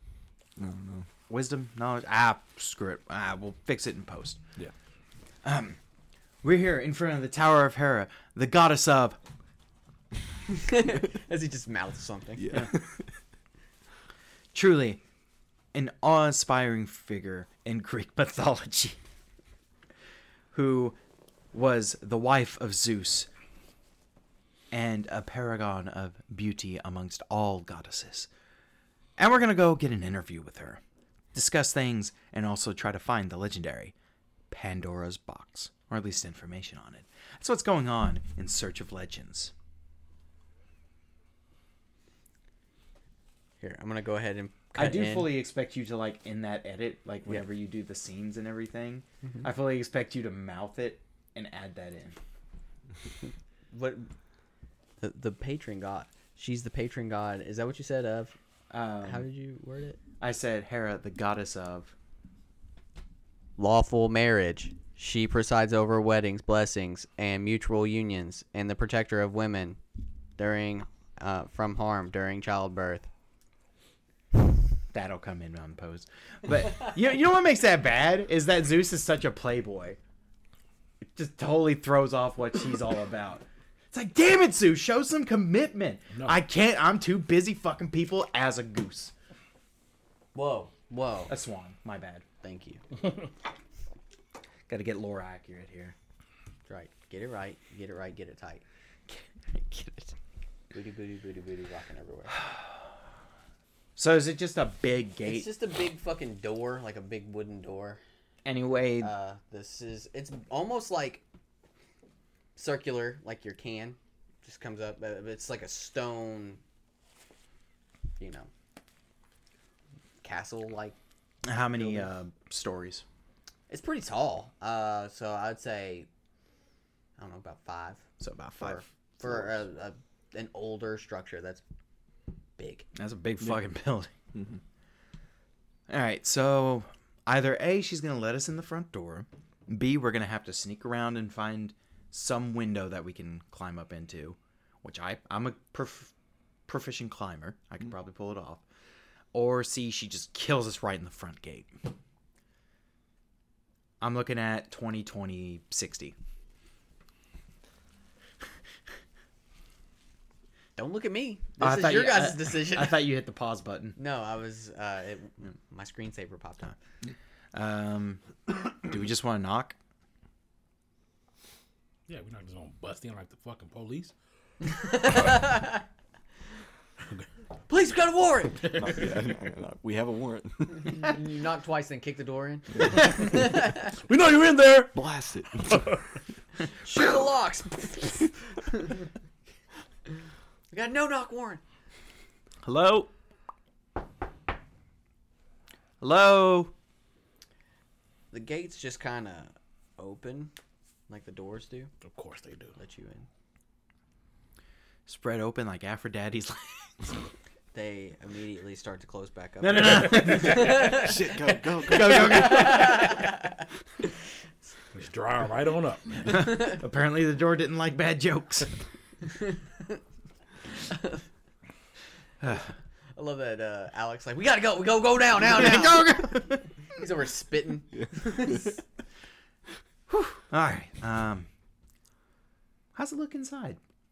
no, no. Wisdom? Knowledge? Ah, screw it. Ah, we'll fix it in post. Yeah. We're here in front of the Tower of Hera, the goddess of. As he just mouths something. Yeah. Truly, an awe inspiring figure in Greek mythology, who was the wife of Zeus and a paragon of beauty amongst all goddesses. And we're going to go get an interview with her, discuss things, and also try to find the legendary Pandora's box, or at least information on it. That's what's going on in Search of Legends. Here, I'm gonna go ahead and. I cut do in. fully expect you to like in that edit, like whenever you do the scenes and everything. Mm-hmm. I fully expect you to mouth it and add that in. What? The, the patron god. She's the patron god. Is that what you said? Of how Um, did you word it? I said Hera, the goddess of. Lawful marriage. She presides over weddings, blessings, and mutual unions, and the protector of women during uh, from harm during childbirth. That'll come in on pose, but you know, you know what makes that bad is that Zeus is such a playboy. It just totally throws off what she's all about. It's like, damn it, Zeus, show some commitment. I can't. I'm too busy fucking people as a goose, Whoa, whoa! a swan. My bad. Thank you. Got to get lore accurate here. Right, get it right, get it right, get it tight. Get it. Booty, booty, booty, booty, rocking everywhere. So is it just a big gate? It's just a big fucking door, like a big wooden door. anyway, Uh, this is it's almost like circular, like your can just comes up. but It's like a stone, you know, castle. Like how many uh, stories? it's pretty tall. Uh, so I'd say I don't know about five So about for five. for a, a, an older structure that's big. That's a big fucking building. All right, so either A, she's gonna let us in the front door. B, we're gonna have to sneak around and find some window that we can climb up into, which I I'm a prof- proficient climber. I can probably pull it off. Or C, she just kills us right in the front gate. I'm looking at 20, 20, 60. Don't look at me. Oh, I This thought is your you- guys' I- decision. I thought you hit the pause button. no, I was. Uh, it, my screensaver popped up. Um, do we just want to knock? Yeah, we're not just gonna bust in like the fucking police. Police got a warrant. Not- yeah, no, no, no. We have a warrant. you knock twice, then kick the door in. We know you're in there. Blast it. Shoot the locks. we got a no knock warrant. Hello? Hello? The gates just kind of open, like the doors do. Of course they do. Let you in. Spread open like Aphrodite's. They immediately start to close back up. Shit, go, go, go. Just drive right on up. Apparently, the door didn't like bad jokes. I love that uh, Alex. Like we gotta go. We go go down now now. He's over spitting. All right. Um, how's it look inside?